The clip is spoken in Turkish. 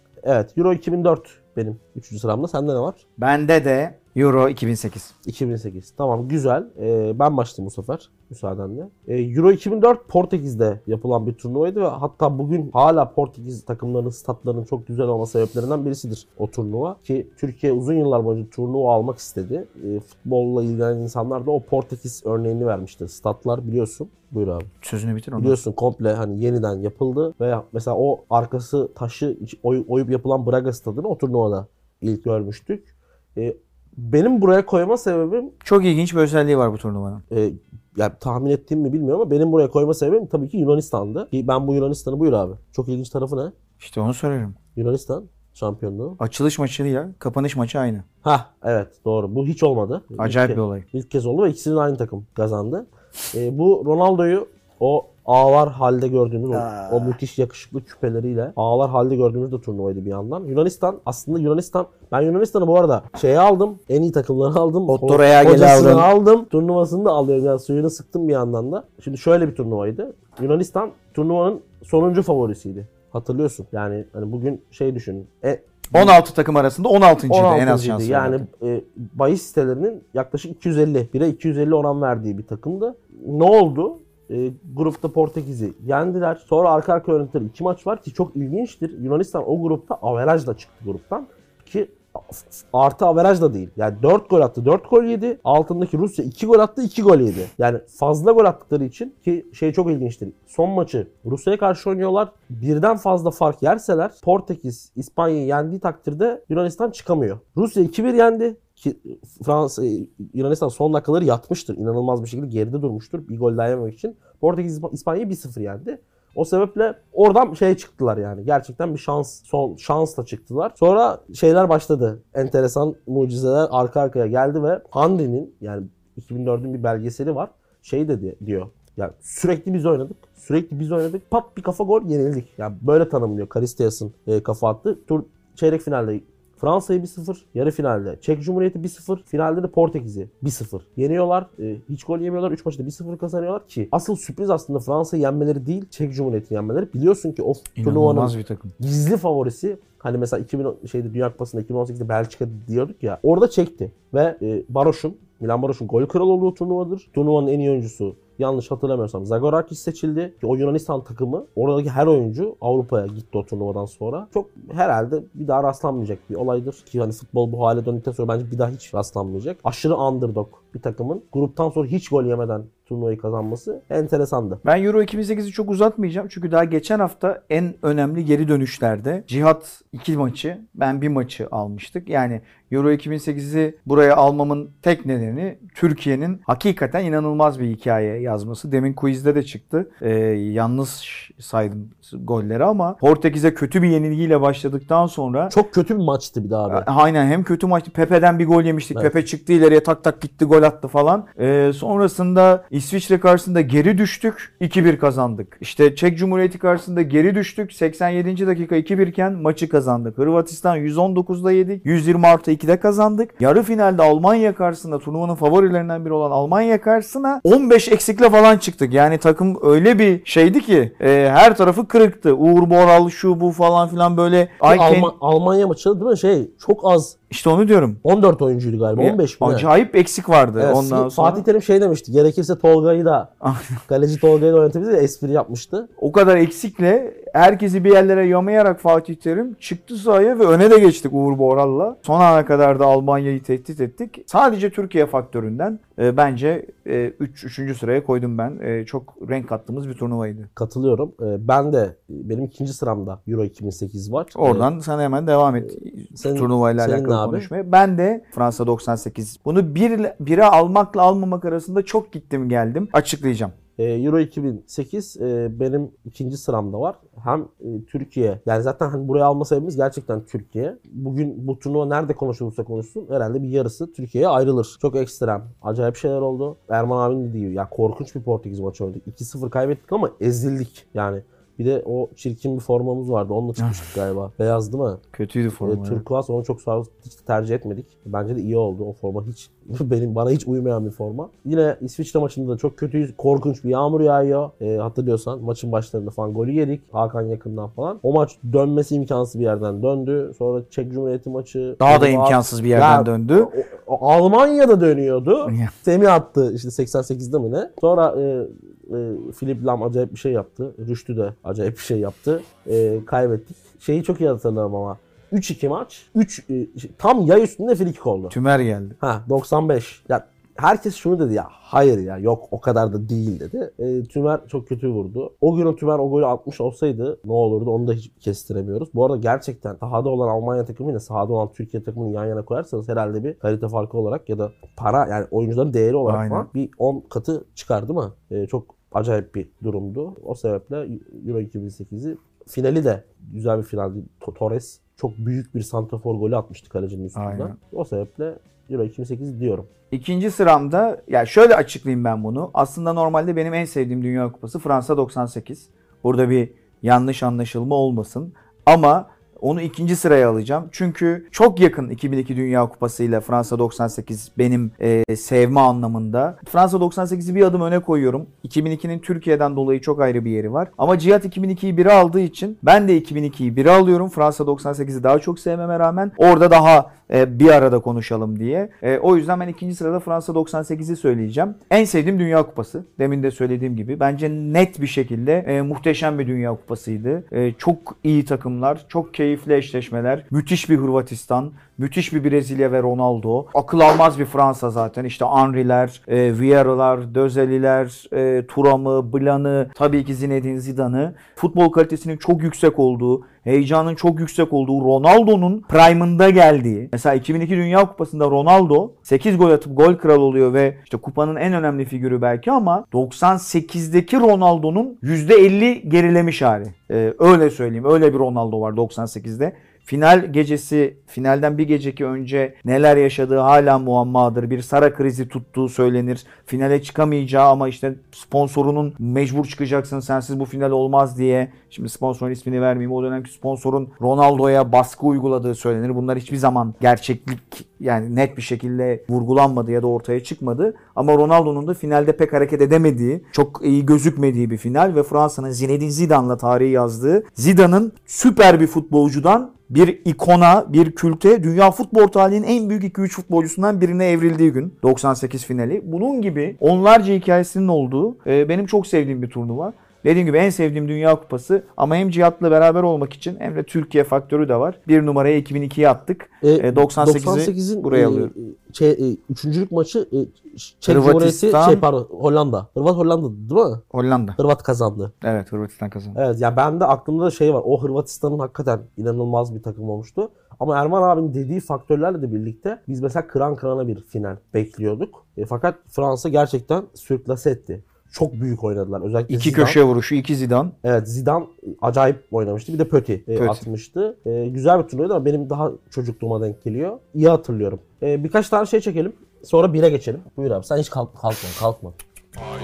Evet Euro 2004 benim 3. sıramda. Sende ne var? Bende de Euro 2008. 2008. Tamam güzel. Ee, ben başlayayım bu sefer müsaadenle. Ee, Euro 2004 Portekiz'de yapılan bir turnuvaydı ve hatta bugün hala Portekiz takımlarının statlarının çok güzel olma sebeplerinden birisidir o turnuva. Ki Türkiye uzun yıllar boyunca turnuva almak istedi. Ee, futbolla ilgilenen insanlar da o Portekiz örneğini vermişti. Statlar biliyorsun. Buyur abi. Sözünü bitir onu. Biliyorsun komple hani yeniden yapıldı ve mesela o arkası taşı oy- oyup yapılan Braga stadını o turnuvada ilk görmüştük. Ee, benim buraya koyma sebebim Çok ilginç bir özelliği var bu turnuvanın. e, ya tahmin ettiğim mi bilmiyorum ama benim buraya koyma sebebim tabii ki Yunanistan'dı. Ki ben bu Yunanistan'ı buyur abi. Çok ilginç tarafı ne? İşte onu soruyorum. Yunanistan şampiyonluğu. Açılış maçı ya, kapanış maçı aynı. Ha evet doğru. Bu hiç olmadı. Acayip İlk bir olay. İlk kez oldu ve ikisinin aynı takım kazandı. E, bu Ronaldo'yu o ağlar halde gördüğümüz o, o müthiş yakışıklı küpeleriyle ağlar halde gördüğümüz de turnuvaydı bir yandan. Yunanistan aslında Yunanistan ben Yunanistan'ı bu arada şeye aldım. En iyi takımları aldım. Ottora'ya gel aldım. aldım. Turnuvasını da alıyorum. Yani suyunu sıktım bir yandan da. Şimdi şöyle bir turnuvaydı. Yunanistan turnuvanın sonuncu favorisiydi. Hatırlıyorsun. Yani hani bugün şey düşün. E, 16 takım arasında 16. en az 16'ydı. şansı. Yani e, bahis sitelerinin yaklaşık 250, 1'e 250 oran verdiği bir takımdı. Ne oldu? E, grupta Portekiz'i yendiler. Sonra arka arka oynadıkları iki maç var ki çok ilginçtir. Yunanistan o grupta averajla çıktı gruptan. Ki artı averaj da değil. Yani 4 gol attı, 4 gol yedi. Altındaki Rusya 2 gol attı, 2 gol yedi. Yani fazla gol attıkları için ki şey çok ilginçtir. Son maçı Rusya'ya karşı oynuyorlar. Birden fazla fark yerseler Portekiz İspanya'yı yendiği takdirde Yunanistan çıkamıyor. Rusya 2-1 yendi ki Fransa Yunanistan son dakikaları yatmıştır. İnanılmaz bir şekilde geride durmuştur bir gol daha yememek için. Portekiz İspanya'yı 1-0 yendi. O sebeple oradan şey çıktılar yani. Gerçekten bir şans, son şansla çıktılar. Sonra şeyler başladı. Enteresan mucizeler arka arkaya geldi ve Henry'nin yani 2004'ün bir belgeseli var. Şey de di- diyor. Yani sürekli biz oynadık. Sürekli biz oynadık. Pat bir kafa gol yenildik. Yani böyle tanımlıyor. Karistias'ın e, kafa attı. Tur çeyrek finalde Fransa'yı 1-0, yarı finalde Çek Cumhuriyeti 1-0, finalde de Portekiz'i 1-0 yeniyorlar. E, hiç gol yemiyorlar. 3 maçta 1-0 kazanıyorlar ki asıl sürpriz aslında Fransa'yı yenmeleri değil, Çek Cumhuriyeti'ni yenmeleri. Biliyorsun ki o turnuvanın gizli favorisi hani mesela 2000 şeyde Dünya Kupası'nda 2018'de Belçika diyorduk ya. Orada çekti ve e, Baroş'un Milan Baroş'un gol kralı olduğu turnuvadır. Turnuvanın en iyi oyuncusu yanlış hatırlamıyorsam Zagorakis seçildi. O Yunanistan takımı oradaki her oyuncu Avrupa'ya gitti o turnuvadan sonra. Çok herhalde bir daha rastlanmayacak bir olaydır. Ki hani futbol bu hale döndükten sonra bence bir daha hiç rastlanmayacak. Aşırı underdog bir takımın gruptan sonra hiç gol yemeden turnuvayı kazanması enteresandı. Ben Euro 2008'i çok uzatmayacağım çünkü daha geçen hafta en önemli geri dönüşlerde Cihat iki maçı, ben bir maçı almıştık. Yani Euro 2008'i buraya almamın tek nedeni Türkiye'nin hakikaten inanılmaz bir hikaye yazması. Demin quizde de çıktı. Ee, yalnız saydım golleri ama Portekiz'e kötü bir yenilgiyle başladıktan sonra Çok kötü bir maçtı bir daha abi. Aynen hem kötü maçtı. Pepe'den bir gol yemiştik. Evet. Pepe çıktı ileriye tak tak gitti gol attı falan. Ee, sonrasında İsviçre karşısında geri düştük. 2-1 kazandık. İşte Çek Cumhuriyeti karşısında geri düştük. 87. dakika 2-1 iken maçı kazandık. Hırvatistan 119'da yedik. 120 artı 2'de kazandık. Yarı finalde Almanya karşısında turnuvanın favorilerinden biri olan Almanya karşısına 15 eksikle falan çıktık. Yani takım öyle bir şeydi ki e, her tarafı kırıktı. Uğur Boral şu bu falan filan böyle. Ayken- Alma- Almanya maçı değil mi? Şey çok az. İşte onu diyorum. 14 oyuncuydu galiba. 15 mi? Acayip eksik vardı Evet, ondan sonra. Fatih Terim şey demişti. Gerekirse Tolga'yı da kaleci Tolga'yı da oynatabiliriz. diye Espri yapmıştı. O kadar eksikle herkesi bir yerlere yamayarak Fatih Terim çıktı sahaya ve öne de geçtik Uğur Boral'la. Son ana kadar da Almanya'yı tehdit ettik. Sadece Türkiye faktöründen e, bence 3 3. sıraya koydum ben. E, çok renk kattığımız bir turnuvaydı. Katılıyorum. Ee, ben de benim ikinci sıramda Euro 2008 var. Oradan sen hemen devam et senin- turnuvayla senin alakalı abi? konuşmaya. Ben de Fransa 98. Bunu bir, bire almakla almamak arasında çok gittim geldim. Açıklayacağım. E, Euro 2008 e, benim ikinci sıramda var. Hem e, Türkiye yani zaten hani buraya alma sebebimiz gerçekten Türkiye. Bugün bu turnuva nerede konuşulursa konuşsun herhalde bir yarısı Türkiye'ye ayrılır. Çok ekstrem. Acayip şeyler oldu. Erman abinin dediği ya korkunç bir Portekiz maçı oynadık. 2-0 kaybettik ama ezildik yani. Bir de o çirkin bir formamız vardı. Onunla çıkmıştık galiba. Beyaz değil mi? Kötüydü forma. ya. turkuaz onu çok sağ hiç tercih etmedik. Bence de iyi oldu. O forma hiç benim bana hiç uymayan bir forma. Yine İsviçre maçında da çok kötü, korkunç bir yağmur yağıyor. E, hatırlıyorsan maçın başlarında falan golü yedik. Hakan yakından falan. O maç dönmesi imkansız bir yerden döndü. Sonra Çek Cumhuriyeti maçı. Daha da imkansız bir yerden Ya, döndü. o- o- Almanya'da dönüyordu. Semih attı işte 88'de mi ne? Sonra e, e, Philip Lam acayip bir şey yaptı. Rüştü de acayip bir şey yaptı. E, kaybettik. Şeyi çok iyi hatırlarım ama. 3-2 maç. 3 e, tam yay üstünde frikik oldu. Tümer geldi. Ha 95. Ya herkes şunu dedi ya. Hayır ya yok o kadar da değil dedi. E, Tümer çok kötü vurdu. O gün o Tümer o golü atmış olsaydı ne olurdu onu da hiç kestiremiyoruz. Bu arada gerçekten sahada olan Almanya takımıyla sahada olan Türkiye takımını yan yana koyarsanız herhalde bir kalite farkı olarak ya da para yani oyuncuların değeri olarak Aynen. falan bir 10 katı çıkar değil mi? E, çok acayip bir durumdu. O sebeple Euro 2008'i finali de güzel bir finaldi. To- Torres çok büyük bir santrafor golü atmıştı kalecinin üstünden. Aynen. O sebeple Euro 2008 diyorum. İkinci sıramda ya şöyle açıklayayım ben bunu. Aslında normalde benim en sevdiğim Dünya Kupası Fransa 98. Burada bir yanlış anlaşılma olmasın. Ama onu ikinci sıraya alacağım. Çünkü çok yakın 2002 Dünya Kupası ile Fransa 98 benim e, sevme anlamında. Fransa 98'i bir adım öne koyuyorum. 2002'nin Türkiye'den dolayı çok ayrı bir yeri var. Ama Cihat 2002'yi biri aldığı için ben de 2002'yi biri alıyorum. Fransa 98'i daha çok sevmeme rağmen orada daha e, bir arada konuşalım diye. E, o yüzden ben ikinci sırada Fransa 98'i söyleyeceğim. En sevdiğim Dünya Kupası. Demin de söylediğim gibi. Bence net bir şekilde e, muhteşem bir Dünya Kupasıydı. Çok iyi takımlar, çok keyifli eşleşmeler. Müthiş bir Hırvatistan, müthiş bir Brezilya ve Ronaldo. Akıl almaz bir Fransa zaten. İşte Henry'ler, e, Vieira'lar, Dözeli'ler, e, Thuram'ı, Blan'ı, tabii ki Zinedine Zidane'ı. Futbol kalitesinin çok yüksek olduğu, heyecanın çok yüksek olduğu, Ronaldo'nun prime'ında geldiği. Mesela 2002 Dünya Kupası'nda Ronaldo 8 gol atıp gol kralı oluyor ve işte kupanın en önemli figürü belki ama 98'deki Ronaldo'nun %50 gerilemiş hali. Ee, öyle söyleyeyim. Öyle bir Ronaldo var 98'de. Final gecesi, finalden bir geceki önce neler yaşadığı hala muammadır. Bir Sara krizi tuttuğu söylenir. Finale çıkamayacağı ama işte sponsorunun mecbur çıkacaksın sensiz bu final olmaz diye. Şimdi sponsorun ismini vermeyeyim. O dönemki sponsorun Ronaldo'ya baskı uyguladığı söylenir. Bunlar hiçbir zaman gerçeklik yani net bir şekilde vurgulanmadı ya da ortaya çıkmadı. Ama Ronaldo'nun da finalde pek hareket edemediği, çok iyi gözükmediği bir final ve Fransa'nın Zinedine Zidane'la tarihi yazdığı Zidane'ın süper bir futbolcudan bir ikona, bir külte, dünya futbol tarihinin en büyük 2-3 futbolcusundan birine evrildiği gün 98 finali. Bunun gibi onlarca hikayesinin olduğu e, benim çok sevdiğim bir turnuva. Dediğim gibi en sevdiğim Dünya Kupası ama hem Cihat'la beraber olmak için hem de Türkiye faktörü de var. Bir numaraya 2002'ye attık. E, E, 98'i 98'in buraya e, alıyorum. Şey, e, üçüncülük maçı e, Çek Hırvatistan. Cumhuriyeti şey pardon Hollanda. Hırvat Hollanda değil mi? Hollanda. Hırvat kazandı. Evet Hırvatistan kazandı. Evet ya ben de aklımda da şey var. O Hırvatistan'ın hakikaten inanılmaz bir takım olmuştu. Ama Erman abinin dediği faktörlerle de birlikte biz mesela kıran kırana bir final bekliyorduk. E, fakat Fransa gerçekten sürklase etti. Çok büyük oynadılar. Özellikle İki Zidane. köşe vuruşu, iki Zidane. Evet Zidane acayip oynamıştı. Bir de Pöti, e, Pöti. atmıştı. E, güzel bir turnuvaydı ama benim daha çocukluğuma denk geliyor. İyi hatırlıyorum. E, birkaç tane şey çekelim. Sonra bire geçelim. Buyur abi sen hiç kalk, kalkma kalkma.